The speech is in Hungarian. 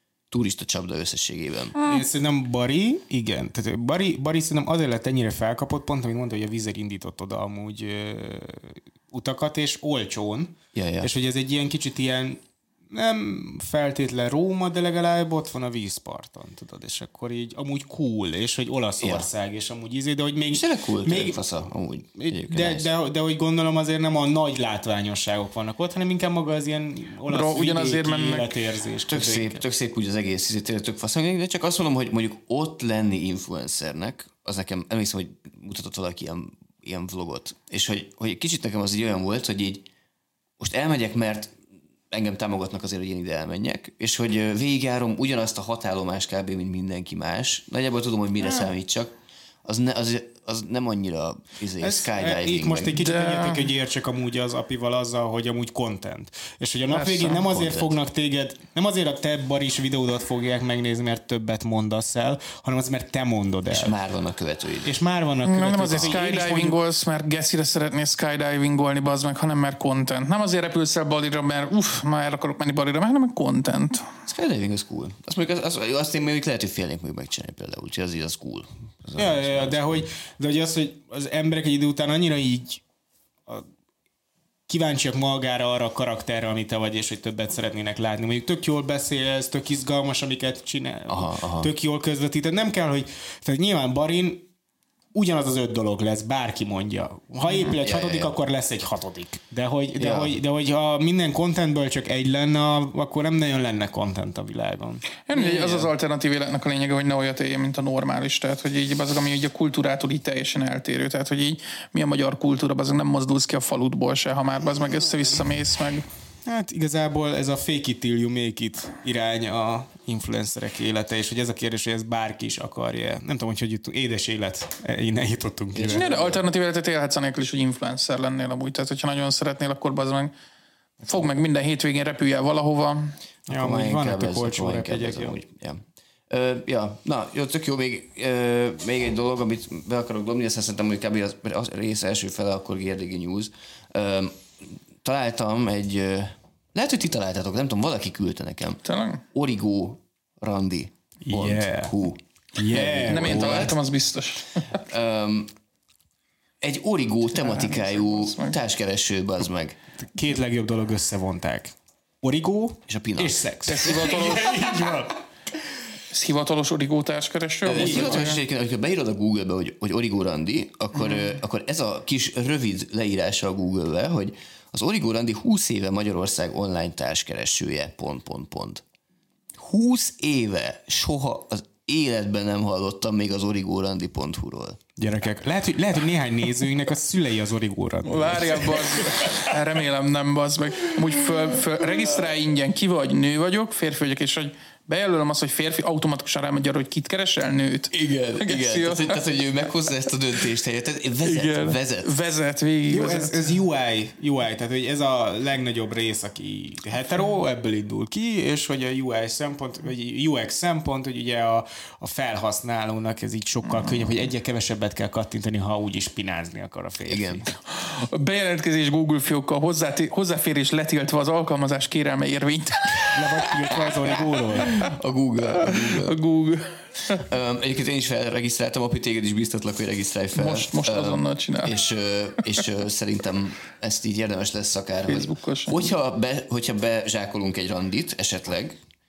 turista csapda összességében. Én szerintem Bari, igen. Tehát Bari, Bari szerintem azért lett ennyire felkapott, pont amit mondta, hogy a vízer indított oda amúgy ö, utakat, és olcsón. Ja, ja. És hogy ez egy ilyen kicsit ilyen nem feltétlen Róma, de legalább ott van a vízparton, tudod, és akkor így amúgy cool, és hogy Olaszország, és amúgy izé, de hogy még... És tényleg cool, még, még, fasza, amúgy. egyébként de, nice. de, de, hogy gondolom azért nem a nagy látványosságok vannak ott, hanem inkább maga az ilyen olasz Bro, Bro, ugyanazért mennek- életérzés. Tök szép, tök szép úgy az egész, izé, tényleg tök fasz, de csak azt mondom, hogy mondjuk ott lenni influencernek, az nekem, emlékszem, hogy mutatott valaki ilyen, ilyen vlogot, és hogy, hogy kicsit nekem az így olyan volt, hogy így most elmegyek, mert engem támogatnak azért, hogy én ide elmenjek, és hogy ö, végigjárom ugyanazt a hatállomást kb. mint mindenki más, nagyjából tudom, hogy mire Hát. számítsak, az, ne, az, az nem annyira izé, Ez- e, skydiving. Itt most egy meg- kicsit De- egyetek, hogy értsek amúgy az apival azzal, hogy amúgy content. És hogy a nap végén nem azért content. fognak téged, nem azért a te baris videódat fogják megnézni, mert többet mondasz el, hanem az, mert te mondod el. És már, Már vannak követőid. és már vannak Nem követők, azért akik- én is mondjuk- skydivingolsz, mert geszire szeretnél skydivingolni, bazd meg, hanem mert content. Nem azért repülsz el balira, mert uff, már el akarok menni balira, hanem mert content. Skydiving az cool. Azt mondjuk, az, az, azt én még lehet, hogy félnék még megcsinálni például, úgyhogy az így az cool. Az Ja, ja, ja, de hogy, de hogy az, hogy az emberek egy idő után annyira így a, kíváncsiak magára arra a karakterre, amit te vagy, és hogy többet szeretnének látni. Mondjuk tök jól beszélsz, tök izgalmas, amiket csinál, aha, aha. tök jól közvetíted. Nem kell, hogy tehát nyilván Barin ugyanaz az öt dolog lesz, bárki mondja. Ha épül egy Mhm. Ja, ja, hatodik, ja. akkor lesz egy hatodik. De hogy, de, Ja. hogy, de hogy ha minden contentből csak egy lenne, akkor nem nagyon lenne content a világon. Én mindegy, az az alternatív életnek a lényege, hogy ne olyat éljél, mint a normális. Tehát, hogy így az, ami így a kultúrától így teljesen eltérő. Tehát, hogy így mi a magyar kultúra, az nem mozdulsz ki a falutból se, ha már az meg össze-vissza mész meg. Hát igazából ez a fake it till you make it irány a influencerek élete, és hogy ez a kérdés, hogy ez bárki is akarja. Nem tudom, hogy hogy jutunk. Édes élet. eh, Innen jutottunk ki. Csinálj alternatív életet élhetsz anélkül is, hogy influencer lennél amúgy. Tehát, hogyha nagyon szeretnél, akkor az meg fog meg minden hétvégén repülj el valahova. Ja, Akkor már amúgy vannak inkább a ez, akkor olcsó inkább ez jegyek. ja. amúgy. Ja. Ö, ja, na, jó, tök jó, még, ö, még egy dolog, amit be akarok dobni, aztán szerintem, hogy kb. az, az rész első fele, akkor Gérdégi News. Ö, találtam egy, ö, lehet, hogy ti találtátok, nem tudom, valaki küldte nekem. Tényleg? Origo Randi. Yeah. Hú. Yeah. Nem én Volt. találtam, az biztos. Öm, egy origó tematikájú társkereső, az meg. Két legjobb dolog összevonták. Origó És a pinasz. és szex. Ez hivatalos, Így van. ez hivatalos origó társkereső? Ö, Úgy, Hivatalos hogy- egyébként, hogyha beírod a Google-be, hogy, hogy Origo Randi, akkor, Mhm. ö, akkor ez a kis rövid leírása a Google-be, hogy az Origo Randi 20 éve Magyarország online társkeresője, pont, pont, pont. 20 éve soha az életben nem hallottam még az origórandi.hu-ról. Gyerekek, lehet, hogy, lehet, hogy néhány nézőinknek a szülei az origóra. Várjál, bazd. Remélem nem, bazd meg. Úgy föl, föl, regisztrálj ingyen, ki vagy, nő vagyok, férfi vagyok, és hogy bejelölöm azt, hogy férfi, automatikusan rámegy arra, hogy kit keresel, nőt. Igen, Egész igen. jó. Tehát, hogy- tehát, hogy ő meghozza ezt a döntést helyett. Tehát vezet, igen. vezet. Vezet, végig Jó, vezet. ez, ez UI, UI, tehát hogy ez a legnagyobb rész, aki hetero, ebből indul ki, és hogy a UI szempont, vagy UX szempont, hogy ugye a, a felhasználónak ez így Mm. sokkal könnyebb, hogy egyre kevesebbet kell kattintani, ha úgyis pinázni akar a férfi. Igen. A bejelentkezés Google fiókkal hozzá- hozzáférés letiltva az alkalmazás kérelme érvényt. Le vagy tiltva az origóról? A Google. A Google. A Google. Öm, egyébként én is felregisztráltam, api téged is biztatlak, hogy regisztrálj fel. Most- most Öm, azonnal csinál. És, ö, és ö, szerintem ezt így érdemes lesz akár, hogy- Facebookos. hogyha, be, hogyha bezsákolunk egy randit esetleg,